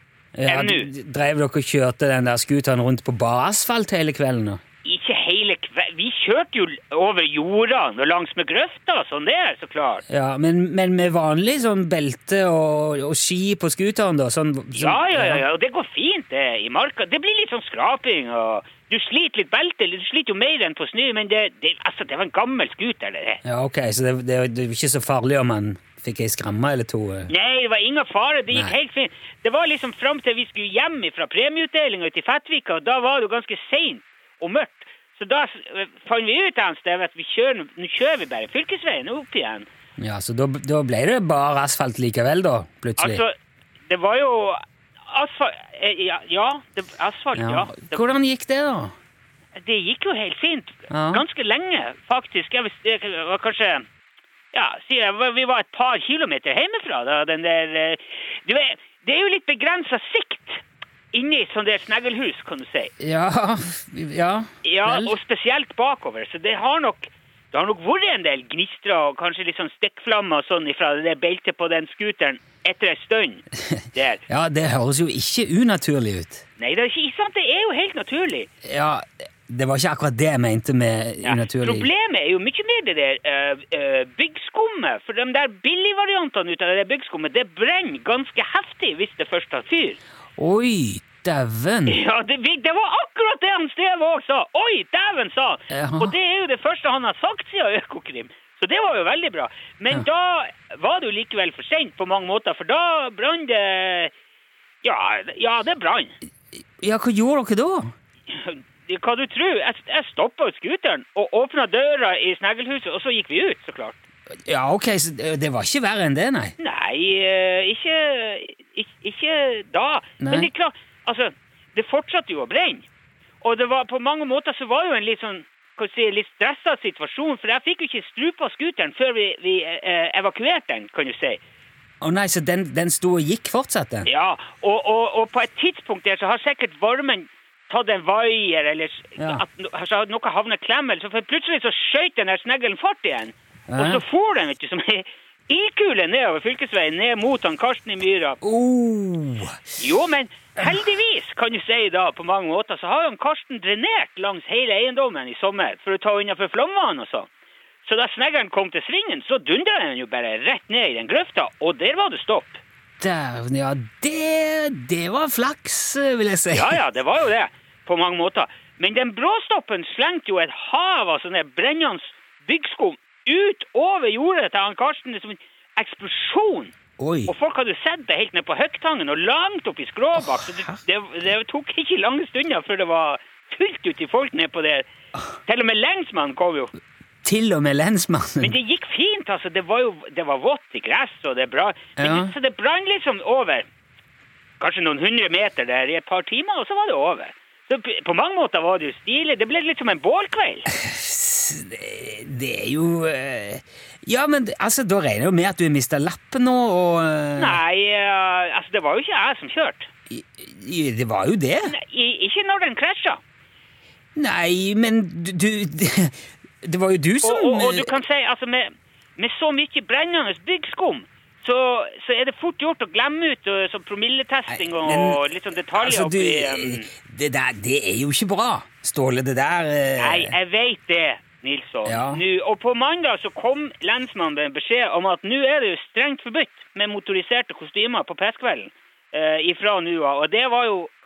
Ja, Enn d- drev dere og kjørte den der scooteren rundt på bar asfalt hele kvelden? da? Ikke hele kvelden. Vi kjørte jo over jordene og langs med grøfta og sånn der, så klart. Ja, men, men med vanlig sånn belte og, og ski på scooteren, da? Sånn, sånn, Ja, ja, ja, ja, og det går fint det, i marka. Det blir litt sånn skraping og Du sliter litt belte, du sliter jo mer enn på snø, men det, det, altså, det var en gammel skuter, det der. Ja, ok, så det, det, det er ikke så farlig om man fikk ei skramme eller to? eh. Nei, det var ingen fare. Det gikk Nei. helt fint. Det var liksom fram til vi skulle hjem fra premieutdelinga til Fettvika, og da var det jo ganske seint og mørkt. Så da eh, fant vi ut en sted at vi kjører, nå kjører vi bare fylkesveien opp igjen. Ja, Så da, da ble det bar asfalt likevel, da? Plutselig? Altså, det var jo asfalt eh, Ja, ja det, asfalt, ja. Ja. Det, Hvordan gikk det, da? det gikk jo helt fint. Ja. Ganske lenge, faktisk. Jeg, vis- jeg var kanskje Ja, sier jeg, vi var et par kilometer hjemmefra da den der eh, Du vet, det er jo litt begrensa sikt inni sånn der sneglehus, kan du si. Ja, ja, Ja, vel. og spesielt bakover. Så det har nok det har nok vært en del gnistre og kanskje litt sånn stikkflammer og sånn ifra det der beltet på den scooteren etter ei stund. Der. ja, det høres jo ikke unaturlig ut. Nei, det er ikke ikke sant. Det er jo helt naturlig. Ja, det var ikke akkurat det jeg mente med Ja, unaturlig. Problemet er jo mye mer det der eh, eh, byggskummet. For de der billigvariantene ut av det der byggskummet, det brenner ganske heftig hvis det først tar fyr. Oi, dæven. Ja, det, vi- det var akkurat det han Steve òg sa! Oi, dæven, sa han! Jaha. Og det er jo det første han har sagt siden Økokrim. Så Så det var jo veldig bra. Men da var det jo likevel for sent på mange måter, for da brann det Ja, ja det brann. Ja, hva gjorde dere da? Hva du tror? Jeg, jeg stoppa scooteren og åpna døra i sneglhuset, og så gikk vi ut, så klart. Ja, ok, så det det var ikke verre enn det, nei. Nei, eh, ikke, ikke, ikke da. Nei. Men det er klart, altså, det fortsatte jo å brenne. Og det var, på mange måter så var det jo en litt sånn, hva skal jeg si, litt stresset situasjon, for jeg fikk jo ikke strupa skuteren før vi, vi eh, evakuerte den, kan du si. Å nei, så den, den sto og gikk fortsatt, den? Ja, og, og, og på et tidspunkt der så har sikkert varmen tatt en vaier, eller s- Ja. at no- altså, at noe havnet klem, eller så for plutselig så skjøt den der sneglen fart igjen. Ja. Og så for den, vet du, som ei ikule nedover fylkesveien, ned mot han Karsten i myra. Oh. Jo, men heldigvis, kan du si da, på mange måter, så har jo han Karsten drenert langs hele eiendommen i sommer for å ta unna for flomvann og sånn. Så da sneggeren kom til svingen, så dundra den jo bare rett ned i den grøfta, og der var det stopp. Dæven, ja, det, det var flaks, eh, vil jeg si. Ja, ja, det var jo det, på mange måter. Men den bråstoppen slengte jo et hav av sånne brennende byggskum ut over jordet til han Karsten som en eksplosjon. Oi. Og folk hadde jo sett det helt ned på Høgtangen og langt opp i Skråbakk. Så det, det, det tok ikke lange stunder før det var fullt ut i folk ned på det. Til og med lensmannen kom jo. Til og med Men lensmannen. det gikk fint, altså. Det var jo det var vått i gresset, og det bra. Men Ja. det, så det brann liksom over. Kanskje noen hundre meter der i et par timer, og så var det over. Så p- på mange måter var det jo stilig. Det ble litt som en bålkveld. Det, det er jo eh, Ja, men altså, da regner jeg jo med at du har mista lappen nå, og eh, Nei, eh, altså det var jo ikke jeg som kjørte. i- i- Det var jo det. Nei, i- ikke når den krasja. Nei, men du, du det, det var jo du som Og, og, og eh, du kan si, altså med, med så mye brennende byggskum, så, så er det fort gjort å glemme ut og, sånn promilletesting og, men- og litt sånn detaljer altså, du, oppi eh, em, det, der, det er jo ikke bra, Ståle, det der eh, Nei, jeg vet det, Nilsson. Ja. Nå, og på mandag så kom lensmannen med en beskjed om at nå er det jo strengt forbudt med motoriserte kostymer på festkvelden eh, ifra nå av. Og det var jo